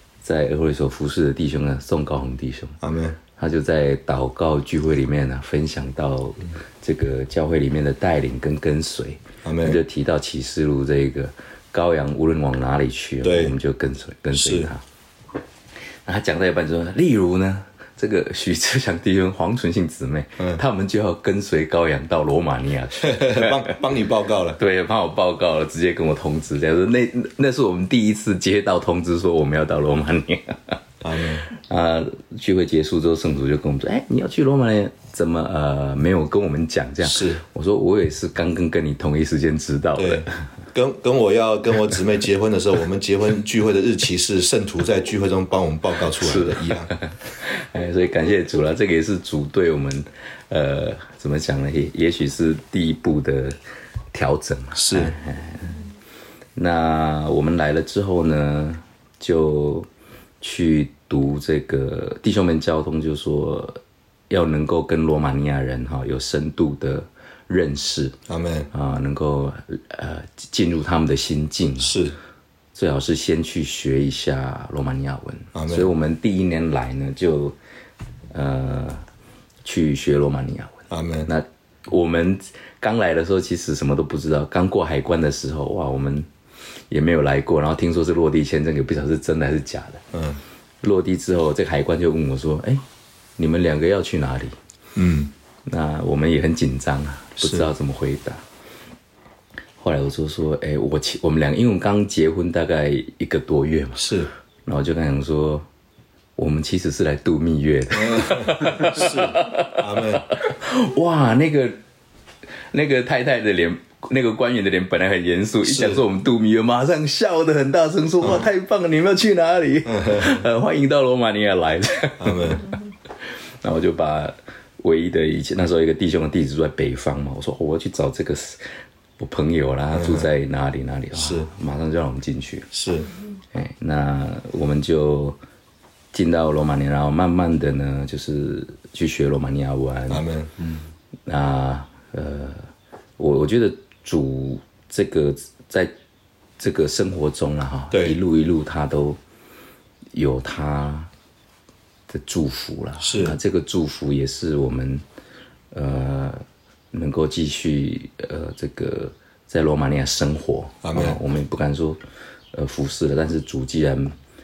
在俄会所服侍的弟兄呢，宋高宏弟兄，阿门， 他就在祷告聚会里面呢、分享到这个教会里面的带领跟跟随，阿他就门，提到启示录这一个羔羊，无论往哪里去，对我们就跟随跟随是他。那他讲到一半就说，例如呢，这个许志祥弟兄、黄纯信姊妹，嗯他们就要跟随羔羊到罗马尼亚去。 帮帮你报告了。对，帮我报告了，直接跟我通知这样子。那那那是我们第一次接到通知说我们要到罗马尼亚。阿门，啊，聚会结束之后，圣主就跟我们说：“哎、你要去罗马呢？怎么呃没有跟我们讲？”这样是我说我也是刚刚跟你同一时间知道的对。跟跟我要跟我姊妹结婚的时候，我们结婚聚会的日期是圣徒在聚会中帮我们报告出来的一样。 哎，所以感谢主了，这个也是主对我们，呃，怎么讲呢？也也许是第一步的调整嘛。是，那我们来了之后呢，就去读这个弟兄们交通，就说要能够跟罗马尼亚人哈、有深度的认识阿门。啊、能够呃进入他们的心境，是，最好是先去学一下罗马尼亚阿文。门所以我们第一年来呢，就呃去学罗马尼亚文。阿门。那我们刚来的时候，其实什么都不知道。刚过海关的时候，哇，我们也没有来过。然后听说是落地签证，也不晓得是真的还是假的。嗯落地之后，这个海关就问我说：“哎，你们两个要去哪里嗯，？”那我们也很紧张啊，不知道怎么回答。后来我就说：“哎，我其我们两个，因为我们刚结婚大概一个多月嘛，是然后我就跟他讲说，我们其实是来度蜜月的。”是，阿门。 哇，那个那个太太的脸，那个官员的脸本来很严肃，一讲说我们度蜜月，马上笑得很大声，说哇太棒了，你们要去哪里？呃，欢迎到罗马尼亚来。 阿门。然后我就把唯一的以前那时候一个弟兄的地址住在北方嘛，我说、哦我要去找这个我朋友啦，他住在哪里哪里，是马上就让我们进去。是哎，那我们就进到罗马尼亚，然后慢慢的呢，就是去学罗马尼亚文。阿门。那呃，我我觉得主这个在这个生活中了、哈，对一路一路他都有他的祝福了，是那这个祝福也是我们呃能够继续呃这个在罗马尼亚生活，阿们啊我们也不敢说呃服侍了，但是主既然